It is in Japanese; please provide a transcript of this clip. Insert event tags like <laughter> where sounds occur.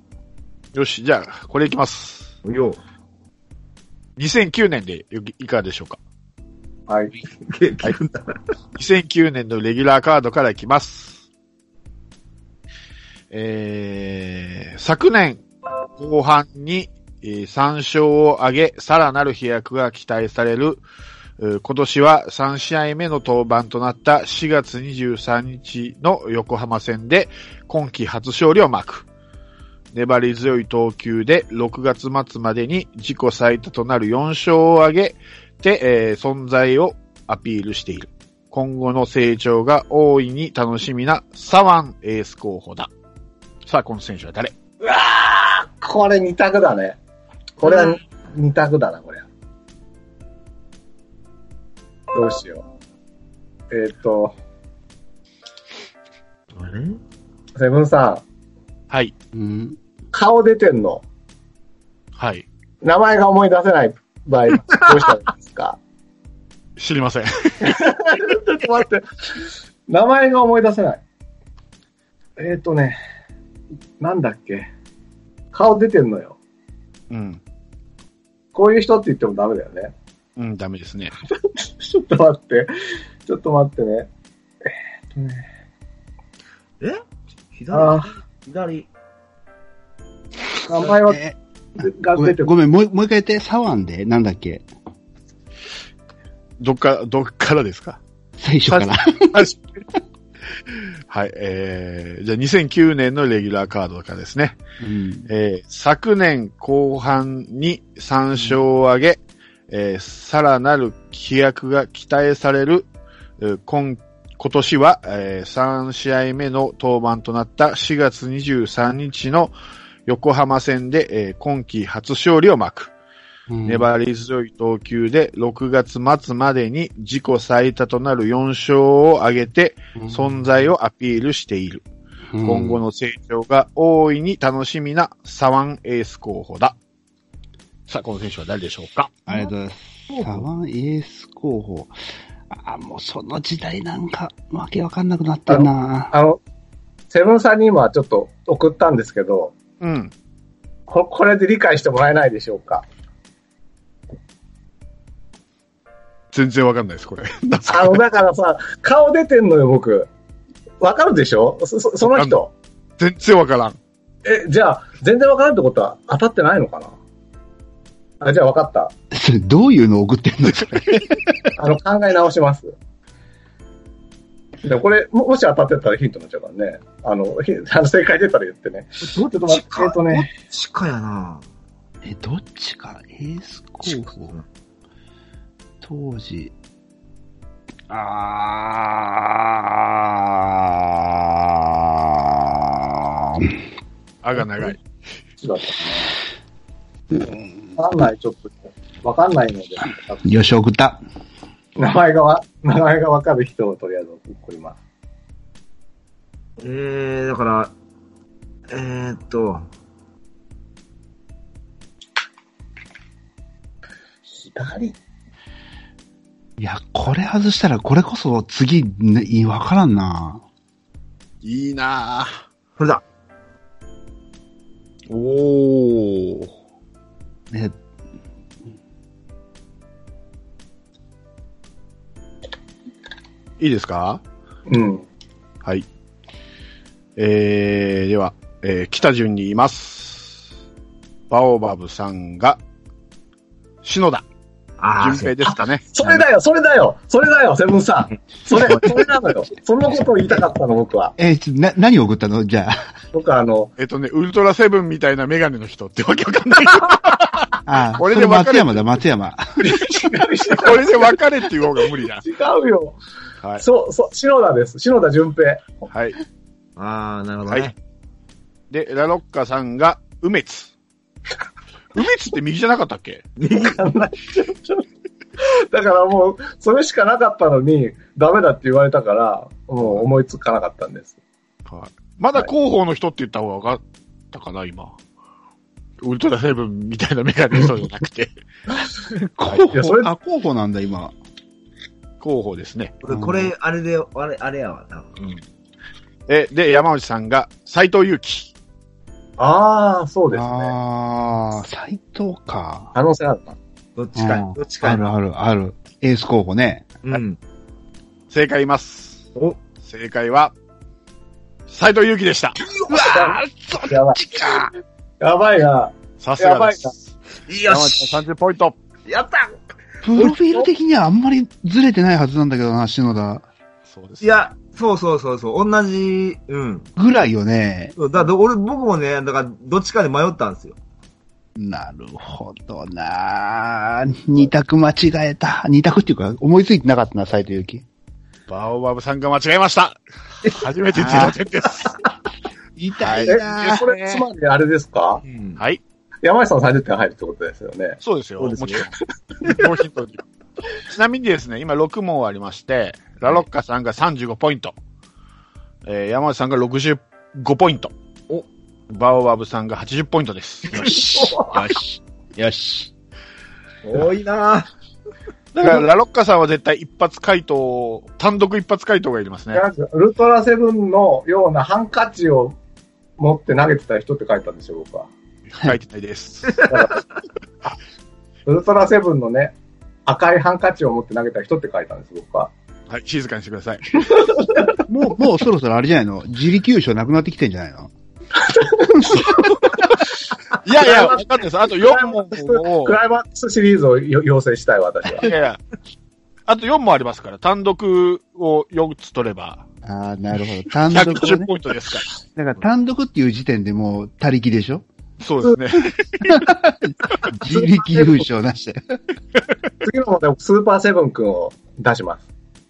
よし、じゃあ、これいきます。およ。 2009年でよいかがでしょうかそうかはい。け、けんだ。 2009年のレギュラーカードからいきます。えー、昨年後半に、えー3勝を挙げ、さらなる飛躍が期待される、えー今年は3試合目の登板となった4月23日の横浜戦で今季初勝利をマーク。粘り強い投球で6月末までに自己最多となる4勝を挙げて、えー存在をアピールしている。今後の成長が大いに楽しみなサワンエース候補だ。さあ、この選手は誰うわーこれ2択だね。これは2択だな、これ。どうしよう。えーっ、と、あれセブンさはい。うん。ん、顔出てんの。はい。名前が思い出せない場合、どうしたらいいですか知りません。ちょっと待って。名前が思い出せない。えーっ、とね、なんだっけ。顔出てんのよ。うん。こういう人って言ってもダメだよね。 <laughs> うん、ダメですね。ちょっと待って。ちょっと待ってね。えーっとね。えあ左左。名前はえがご出めんてこごめん、もうもう一回言って、サワンで、なんだっけどっか、どっからですか最初から。 <laughs> はい。えー、じゃあ2009年のレギュラーカードからですね。うん。えー昨年後半に3勝を挙げ、えーさらなる飛躍が期待される、えー今今年は、え3試合目の登板となった4月23日の横浜戦で、えー今季初勝利をマーク。うん粘り強い投球で6月末までに自己最多となる4勝を挙げて存在をアピールしている。うん今後の成長が大いに楽しみなサワンエース候補だ。さあ、この選手は誰でしょうかありがとうございます。サワンエース候補。あ、もうその時代なんか、わけわかんなくなってんなあの、セブンさんに今ちょっと送ったんですけど、うん。ここれで理解してもらえないでしょうか。全然わかんないです、これ。 <laughs> なんすかあの、だからさ、顔出てんのよ、僕。わかるでしょそそその人。全然わからん。え、じゃあ、全然わからんってことは当たってないのかなあ、じゃあわかった。それどういうの送ってんのそれ。あ <laughs> の、考え直します。でもこれも、もし当たってたらヒントになっちゃうからね。あの、ひ <laughs> あの正解出たら言ってね。どっちょっと待ってえっとね。どっちかやな <laughs> え、どっちか、エース候補。当時。あー。あが長い。どっちだったかなわかんない、ちょっと。わかんないので。よし、送った。名前がわ、名前がわかる人をとりあえず送ります。えー、だから、えーっと、左いや、これ外したら、これこそ次、ねいいわからんな。いいなぁ。これだ。おー。ね、いいですかうん。はい。えー、では、えー、来た順に言います。バオバブさんが、篠田、あ純あ、平ですかね。それだよ、それだよ、それだよ、セブンさん。そ <laughs> れ、それなのよ。そのことを言いたかったの、僕は。えーちょな、何送ったのじゃあ。僕はあの、えっとね、ウルトラセブンみたいなメガネの人ってわけわかんない。あー、俺 <laughs> 俺でで分か松れて山だ、松 <laughs> 山。これで分かれっていう方が無 <laughs> 理だ。違うよ。はい。そう、そう、篠田です。篠田純平。はい。ああ、なるほどはいね。で、ラロッカさんが、梅 <laughs> 津。梅津って右じゃなかったっけだからもう、それしかなかったのに、ダメだって言われたから、もう思いつかなかったんです。はい。まだ広報の人って言った方が分かったかな、今。ウルトラセブンみたいなメガネの人じゃなく <laughs> て、候いやそれ補、あ、候補なんだ、今。広報ですね。これ、これあれで、あれ、あれやわな。うん。え、で、山内さんが、斎藤祐樹。ああ、そうですね。ああ、斎藤か。可能性あるな。どっちかうにん、どっちかあに。るあるある。エース候補ね。うん。正解います。お、正解は、斎藤祐樹でした。やばい。やばいな。さすがです。よ山内しさん30ポイント。やったプロフィール的にはあんまりずれてないはずなんだけどな、篠田。そうです。いや、そうそうそう、そう同じ、うん。ぐらいよね。そうだから俺、僕もね、だから、どっちかで迷ったんですよ。なるほどな二択間違えた。二択っていうか、思いついてなかったな、斎藤幸。バオバブさんが間違えま <laughs> した。初めて0点です。痛いえ、なこれ、つまりあれですかうん。はい。山井さん30点入るってことですよね。そうですよ。そうですもよちろん。ノーヒントに。 <laughs> ちなみにですね、今6問ありまして、ラロッカさんが35ポイント、えー、山内さんが65ポイント、おバオバブさんが80ポイントです。よし。よし。よし。多いな <laughs> ぁ。だから、ラロッカさんは絶対一発回答、単独一発回答がいりますね。なんかウルトラセブンのようなハンカチを持って投げてた人って書いたんですよ、僕は。書いてない <laughs> です。ウルトラセブンのね、赤いハンカチを持って投げた人って書いたんです、僕は。はい、静かにしてください。もう、もうそろそろあれじゃないの自力優勝なくなってきてんじゃないのいやいや、わかんないです。あと4問をク、ライマックスシリーズをよ要請したい、私 <laughs> は。いやいや、あと4問ありますから、単独を4つ取れば、ああ、なるほど。単独、 150ね。ポイントですかだから単独っていう時点でもう、他力で <laughs> しょら。そうですね。自力優勝なしで。次の問題、スーパーセブン君を出します。